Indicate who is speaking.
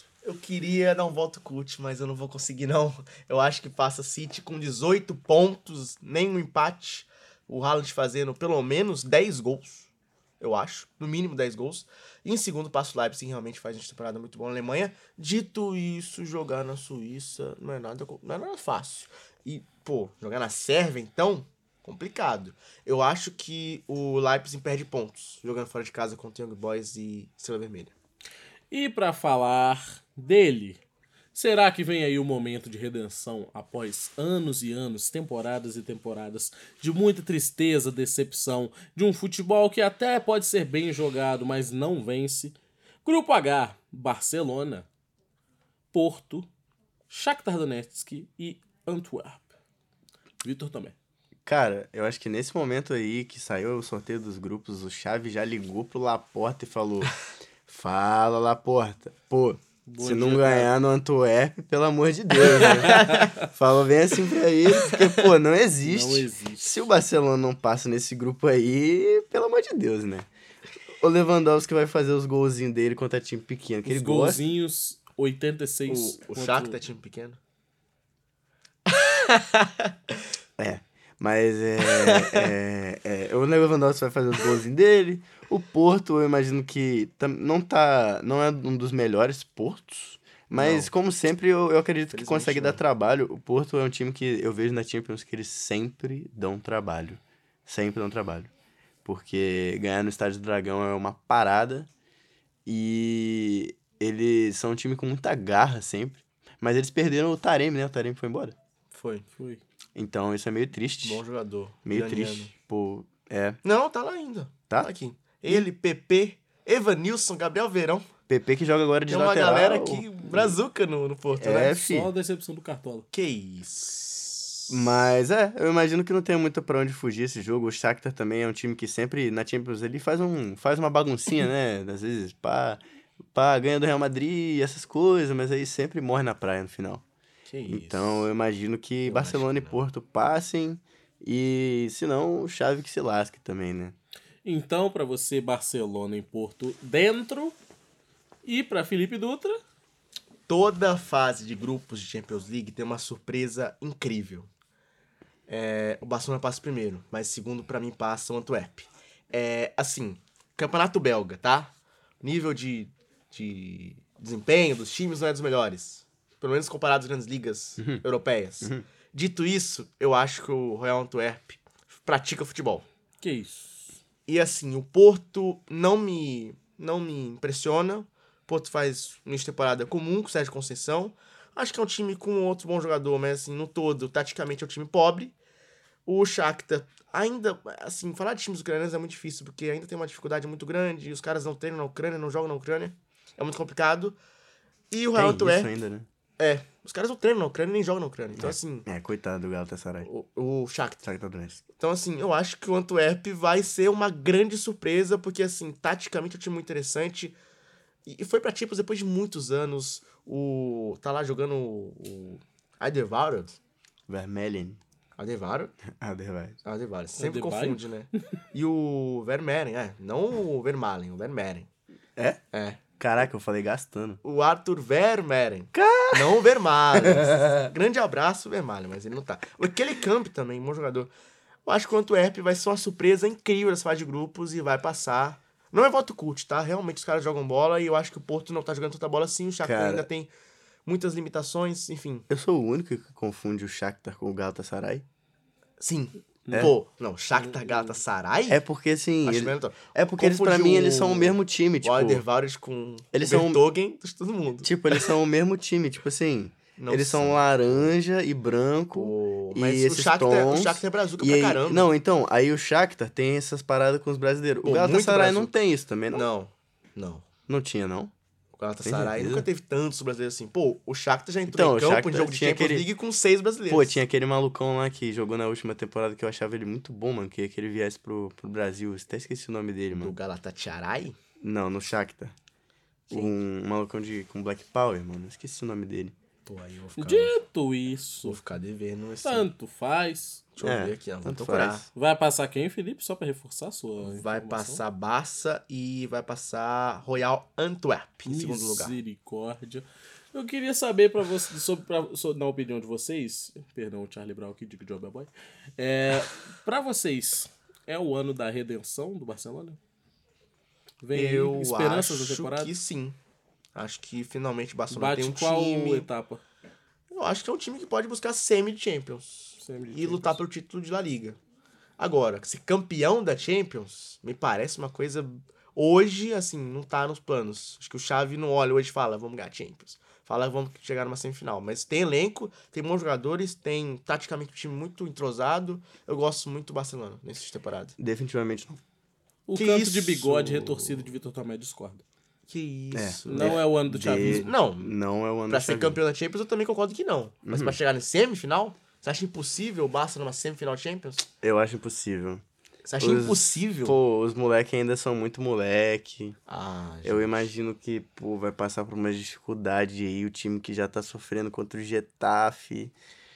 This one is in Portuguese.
Speaker 1: Eu queria dar um voto cult, mas eu não vou conseguir, não. Eu acho que passa City com 18 pontos, nenhum empate. O Haaland fazendo pelo menos 10 gols, eu acho. No mínimo 10 gols. E em segundo passa o Leipzig, realmente faz uma temporada muito boa na Alemanha. Dito isso, jogar na Suíça não é nada, co- não é nada fácil. E, pô, jogar na Sérvia, então, complicado. Eu acho que o Leipzig perde pontos, jogando fora de casa contra o Young Boys e Estrela Vermelha.
Speaker 2: E pra falar dele, será que vem aí o momento de redenção após anos e anos, temporadas e temporadas de muita tristeza, decepção, de um futebol que até pode ser bem jogado, mas não vence? Grupo H: Barcelona, Porto, Shakhtar Donetsk e Antwerp. Vitor também.
Speaker 3: Cara, eu acho que nesse momento aí que saiu o sorteio dos grupos, o Xavi já ligou pro Laporta e falou... Fala, Laporta. Pô,
Speaker 2: Bom
Speaker 3: se não
Speaker 2: dia,
Speaker 3: ganhar no Antwerp, pelo amor de Deus, né? Falou bem assim pra ele, porque, pô, não
Speaker 2: Não existe.
Speaker 3: Se o Barcelona não passa nesse grupo aí, pelo amor de Deus, né? O Lewandowski vai fazer os golzinhos dele contra time pequeno, que
Speaker 2: Os
Speaker 3: ele gosta.
Speaker 2: golzinhos 86.
Speaker 1: O, o
Speaker 2: contra
Speaker 1: Shakhtar é time pequeno?
Speaker 3: É. Mas é, é, é, O Lewandowski vai fazer os golzinhos dele. O Porto, eu imagino que tam- não tá. Não é um dos melhores portos. Mas, como sempre, eu, eu acredito que
Speaker 1: Felizmente
Speaker 3: consegue
Speaker 1: não.
Speaker 3: dar trabalho. O Porto é um time que eu vejo na Champions que eles sempre dão trabalho. Sempre dão trabalho. Porque ganhar no Estádio do Dragão é uma parada. E eles são um time com muita garra sempre. Mas eles perderam o Taremi, né? O Taremi foi embora.
Speaker 1: Foi.
Speaker 2: Fui.
Speaker 3: Então isso é meio triste.
Speaker 1: Bom jogador.
Speaker 3: Meio
Speaker 1: iraniano.
Speaker 3: triste. Pô, é.
Speaker 1: Não, tá lá ainda.
Speaker 3: Tá?
Speaker 1: aqui. Ele, PP, Evanilson, Gabriel Verão.
Speaker 3: PP que joga agora de
Speaker 1: Tem uma
Speaker 3: lateral.
Speaker 1: galera aqui, brazuca no, no Porto,
Speaker 3: É,
Speaker 1: né?
Speaker 3: fi.
Speaker 2: Só a decepção do Cartola.
Speaker 1: Que isso.
Speaker 3: Mas é, eu imagino que não tenha muito pra onde fugir esse jogo. O Shakhtar também é um time que sempre na Champions ele faz um faz uma baguncinha, né? Às vezes, pá, pá, ganha do Real Madrid, essas coisas, mas aí sempre morre na praia no final.
Speaker 2: Que
Speaker 3: Então eu imagino que
Speaker 2: Eu acho
Speaker 3: Barcelona
Speaker 2: que não.
Speaker 3: e Porto passem e se não, o Chave que se lasque também, né?
Speaker 2: Então, pra você, Barcelona e Porto dentro. E pra Felipe Dutra,
Speaker 1: Toda fase de grupos de Champions League tem uma surpresa incrível. É, o Barcelona passa primeiro, mas segundo pra mim passa o Antwerp. É, assim, campeonato belga, tá? Nível de, de desempenho dos times não é dos melhores. Pelo menos comparado às grandes ligas europeias. Dito isso, eu acho que o Royal Antwerp pratica futebol.
Speaker 2: que isso?
Speaker 1: E assim, o Porto não me não me impressiona. O Porto faz uma temporada comum com o Sérgio Conceição. Acho que é um time com outro bom jogador, mas assim, no todo, taticamente é um time pobre. O Shakhtar ainda, assim, falar de times ucranianos é muito difícil, porque ainda tem uma dificuldade muito grande, e os caras não treinam na Ucrânia, não jogam na Ucrânia. É muito complicado. E o
Speaker 3: Tem
Speaker 1: Real
Speaker 3: isso
Speaker 1: Antwerp,
Speaker 3: ainda, né?
Speaker 1: é, os caras não treinam na Ucrânia, nem jogam na Ucrânia. Então assim,
Speaker 3: É, coitado do Galatasaray.
Speaker 1: o, o Shakhtar
Speaker 3: Shakhtar Donetsk.
Speaker 1: então, assim, eu acho que o Antwerp vai ser uma grande surpresa, porque, assim, taticamente é um time muito interessante. E e foi pra Champions depois de muitos anos. O. Tá lá jogando o. Adevarod?
Speaker 3: Vermelhin.
Speaker 1: Adevarod?
Speaker 3: Aderweireld.
Speaker 1: Adevarod. Sempre
Speaker 2: Adebayo?
Speaker 1: confunde, né? E o Vermeeren, é. Não o Vermalen, o Vermeeren.
Speaker 3: É?
Speaker 1: É.
Speaker 3: Caraca, eu falei gastando.
Speaker 1: O Arthur Vermeeren. Não o Vermalen. Grande abraço, Vermalen, mas ele não tá. O Kelly Camp também, um bom jogador. Eu acho que o Antwerp vai ser uma surpresa incrível nessa fase de grupos e vai passar. Não é voto curto, tá? Realmente os caras jogam bola e eu acho que o Porto não tá jogando tanta bola assim. O Shakhtar
Speaker 3: Cara.
Speaker 1: ainda tem muitas limitações, enfim.
Speaker 3: Eu sou o único que confunde o Shakhtar com o Galatasaray?
Speaker 1: Sim.
Speaker 3: É.
Speaker 1: Pô, não, Shakhtar Galatasaray?
Speaker 3: É porque, assim,
Speaker 1: Acho
Speaker 3: ele-
Speaker 1: melhor, então.
Speaker 3: É porque eles, pra
Speaker 1: Confundiu
Speaker 3: mim, eles são o mesmo time,
Speaker 1: o
Speaker 3: tipo.
Speaker 1: Alderweireld com
Speaker 3: eles
Speaker 1: o
Speaker 3: são-
Speaker 1: Vertogen, de todo mundo.
Speaker 3: Tipo, eles são o mesmo time, tipo assim.
Speaker 1: Não
Speaker 3: eles são
Speaker 1: sei.
Speaker 3: laranja e branco.
Speaker 1: Pô,
Speaker 3: e
Speaker 1: mas o
Speaker 3: esses
Speaker 1: Shakhtar,
Speaker 3: tons,
Speaker 1: o Shakhtar é brazuca
Speaker 3: E
Speaker 1: pra
Speaker 3: aí,
Speaker 1: caramba.
Speaker 3: não, então, aí o Shakhtar tem essas paradas com os brasileiros.
Speaker 1: Pô,
Speaker 3: o
Speaker 1: muito
Speaker 3: Galatasaray
Speaker 1: Brasil.
Speaker 3: não tem isso também, não? Não,
Speaker 1: Não, não.
Speaker 3: tinha, não?
Speaker 1: O Galatasaray
Speaker 3: Tem certeza?
Speaker 1: nunca teve tantos brasileiros assim. Pô, o Shakhtar já
Speaker 3: Então,
Speaker 1: entrou
Speaker 3: o
Speaker 1: em campo
Speaker 3: Shakhtar
Speaker 1: em jogo de
Speaker 3: tinha
Speaker 1: Champions
Speaker 3: aquele-
Speaker 1: League com seis brasileiros.
Speaker 3: Pô, tinha aquele malucão lá que jogou na última temporada que eu achava ele muito bom, mano. Queria que ele viesse pro, pro Brasil. Eu até esqueci o nome dele,
Speaker 1: Do
Speaker 3: mano.
Speaker 1: Galatasaray?
Speaker 3: Não, no Shakhtar. Um malucão de, com Black Power, mano. Eu Esqueci o nome dele.
Speaker 1: Pô, aí eu vou ficar,
Speaker 2: Dito
Speaker 1: vou
Speaker 2: isso,
Speaker 1: ficar devendo esse...
Speaker 2: tanto faz.
Speaker 1: Deixa eu
Speaker 3: É,
Speaker 1: ver aqui, ó. Vou
Speaker 3: tanto
Speaker 1: procurar.
Speaker 3: faz.
Speaker 2: Vai passar quem, Felipe? Só pra reforçar a sua.
Speaker 1: Vai
Speaker 2: informação.
Speaker 1: passar Barça e vai passar Royal Antwerp em segundo lugar.
Speaker 2: Misericórdia. Eu queria saber para você, sobre, pra- so- na opinião de vocês, perdão, Charlie Brown aqui, digo Job é Boy. É, para vocês, é o ano da redenção do Barcelona? Vem aí
Speaker 1: Eu
Speaker 2: esperanças da
Speaker 1: acho
Speaker 2: temporada?
Speaker 1: que sim. Acho que finalmente o Barcelona
Speaker 2: Bate
Speaker 1: tem um
Speaker 2: qual
Speaker 1: time.
Speaker 2: etapa?
Speaker 1: Eu acho que é um time que pode buscar semi de Champions.
Speaker 2: Semi de
Speaker 1: e
Speaker 2: Champions.
Speaker 1: lutar pelo título de La Liga. Agora, ser campeão da Champions me parece uma coisa hoje, assim, não tá nos planos. Acho que o Xavi não olha hoje e fala, vamos ganhar Champions. Fala, vamos chegar numa semifinal. Mas tem elenco, tem bons jogadores, tem taticamente um time muito entrosado. Eu gosto muito do Barcelona nessa temporada.
Speaker 3: Definitivamente não.
Speaker 2: O
Speaker 1: que
Speaker 2: canto de
Speaker 1: isso?
Speaker 2: bigode retorcido de Vitor Tomé discorda.
Speaker 1: Que isso.
Speaker 2: Não é o ano do
Speaker 3: De-
Speaker 2: chavismo.
Speaker 1: Não,
Speaker 3: Não é o ano
Speaker 1: pra
Speaker 3: do
Speaker 1: ser
Speaker 3: Xavi.
Speaker 1: campeão da Champions eu também concordo que não. Mas
Speaker 2: Uhum.
Speaker 1: pra chegar na semifinal, você acha impossível o Barça numa semifinal de Champions?
Speaker 3: Eu acho impossível.
Speaker 1: Você acha
Speaker 3: Os-
Speaker 1: impossível?
Speaker 3: Pô, os moleques ainda são muito moleque.
Speaker 1: Ah,
Speaker 3: Eu imagino que, pô, vai passar por uma dificuldade aí. O time que já tá sofrendo contra o Getafe.